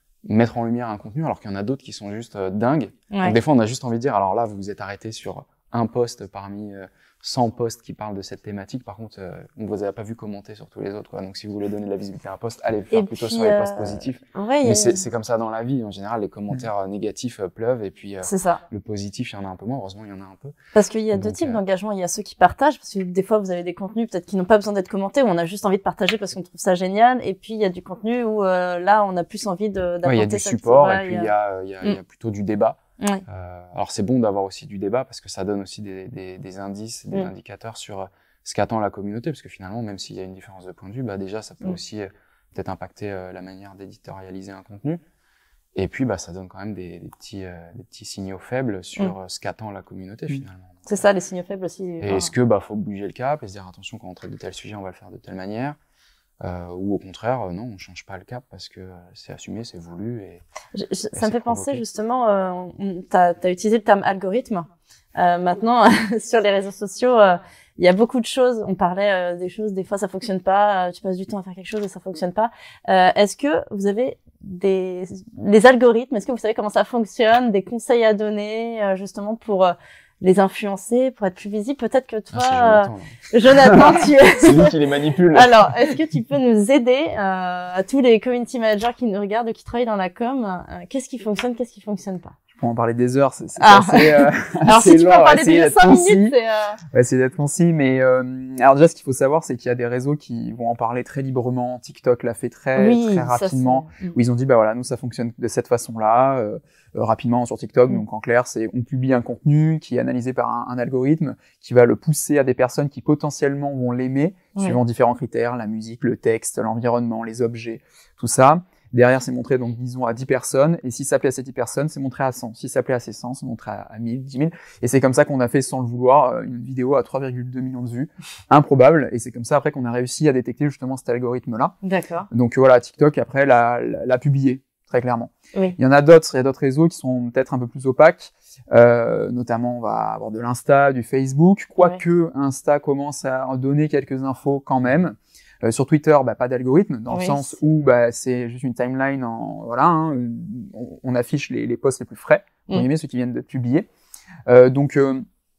mettre en lumière un contenu, alors qu'il y en a d'autres qui sont juste euh, dingues. Ouais. Donc des fois, on a juste envie de dire, alors là, vous vous êtes arrêté sur un post parmi euh, 100 posts qui parlent de cette thématique. Par contre, euh, on vous a pas vu commenter sur tous les autres. quoi. Donc si vous voulez donner de la visibilité à un post, allez le faire Et plutôt puis, sur les euh, posts positifs. Ouais, Mais c'est comme ça dans la vie. En général, les commentaires euh, négatifs pleuvent et puis ça. le positif, il y en a un peu moins. Heureusement, il y en a un peu. Parce qu'il y a deux types d'engagement. Il y a ceux qui partagent, parce que des fois, vous avez des contenus peut-être qui n'ont pas besoin d'être commentés, où on a juste envie de partager parce qu'on trouve ça génial. Et puis, il y a du contenu où là, on a plus envie d'apporter Ouais, il y a du support et puis ouais, il y a, il y a- il y a plutôt du débat. Ouais. Euh, alors c'est bon d'avoir aussi du débat parce que ça donne aussi des, des, des indices, des Mm. indicateurs sur euh, ce qu'attend la communauté. Parce que finalement, même s'il y a une différence de point de vue, bah déjà ça peut Mm. aussi euh, peut-être impacter euh, la manière d'éditorialiser un contenu. Et puis bah ça donne quand même des, des petits euh, des petits signaux faibles sur euh, ce qu'attend la communauté Mm. finalement. C'est ça, les signaux faibles aussi. Et Enfin, est-ce que bah faut bouger le cap et se dire attention quand on traite de tel sujet, on va le faire de telle manière? Euh, ou au contraire, euh, non, on change pas le cap parce que euh, c'est assumé, c'est voulu et Je- je- ça me fait penser provoqué. justement, euh, tu as, utilisé le terme algorithme. Euh, maintenant, sur les réseaux sociaux, euh, il y a beaucoup de choses. On parlait des choses, des fois ça fonctionne pas. tu passes du temps à faire quelque chose et ça fonctionne pas. Euh, est-ce que vous avez des les algorithmes? Est-ce que vous savez comment ça fonctionne? Des conseils à donner euh, justement pour euh, les influencer, pour être plus visible Peut-être que toi, Ah, euh, Jonathan, là. Jonathan, tu es c'est lui qui les manipule. alors, est-ce que tu peux nous aider euh, à tous les community managers qui nous regardent ou qui travaillent dans la com euh, Qu'est-ce qui fonctionne, qu'est-ce qui fonctionne pas? Peux en parler des heures, c'est c'est Ah. assez, euh, Alors, assez si tu peux en parler de d'être 5 concis. minutes, c'est... Euh... On essayer d'être concis, mais euh, alors déjà, ce qu'il faut savoir, c'est qu'il y a des réseaux qui vont en parler très librement. TikTok l'a fait très oui, très rapidement. où ils ont dit bah voilà nous ça fonctionne de cette façon-là euh, euh, rapidement sur TikTok Mm. donc en clair c'est on publie un contenu qui est analysé par un, un algorithme qui va le pousser à des personnes qui potentiellement vont l'aimer suivant différents critères la musique le texte l'environnement les objets tout ça derrière c'est montré donc disons à 10 personnes et si ça plaît à ces 10 personnes c'est montré à 100 si ça plaît à ces 100 c'est montré à, à 1000 10 000 et c'est comme ça qu'on a fait sans le vouloir euh, une vidéo à 3,2 millions de vues improbable et c'est comme ça après qu'on a réussi à détecter justement cet algorithme là D'accord. donc voilà, TikTok après l'a, l'a l'a publié très clairement. Oui. Il y en a d'autres, il y a d'autres réseaux qui sont peut-être un peu plus opaques. Euh, notamment, on va avoir de l'Insta, du Facebook. Quoique Insta commence à en donner quelques infos quand même. Euh, sur Twitter, bah, pas d'algorithme dans Oui. le sens où bah, c'est juste une timeline. En, voilà, hein, on, on affiche les, les posts les plus frais, entre Mm. ceux qui viennent d'être publiés. Euh, donc, euh,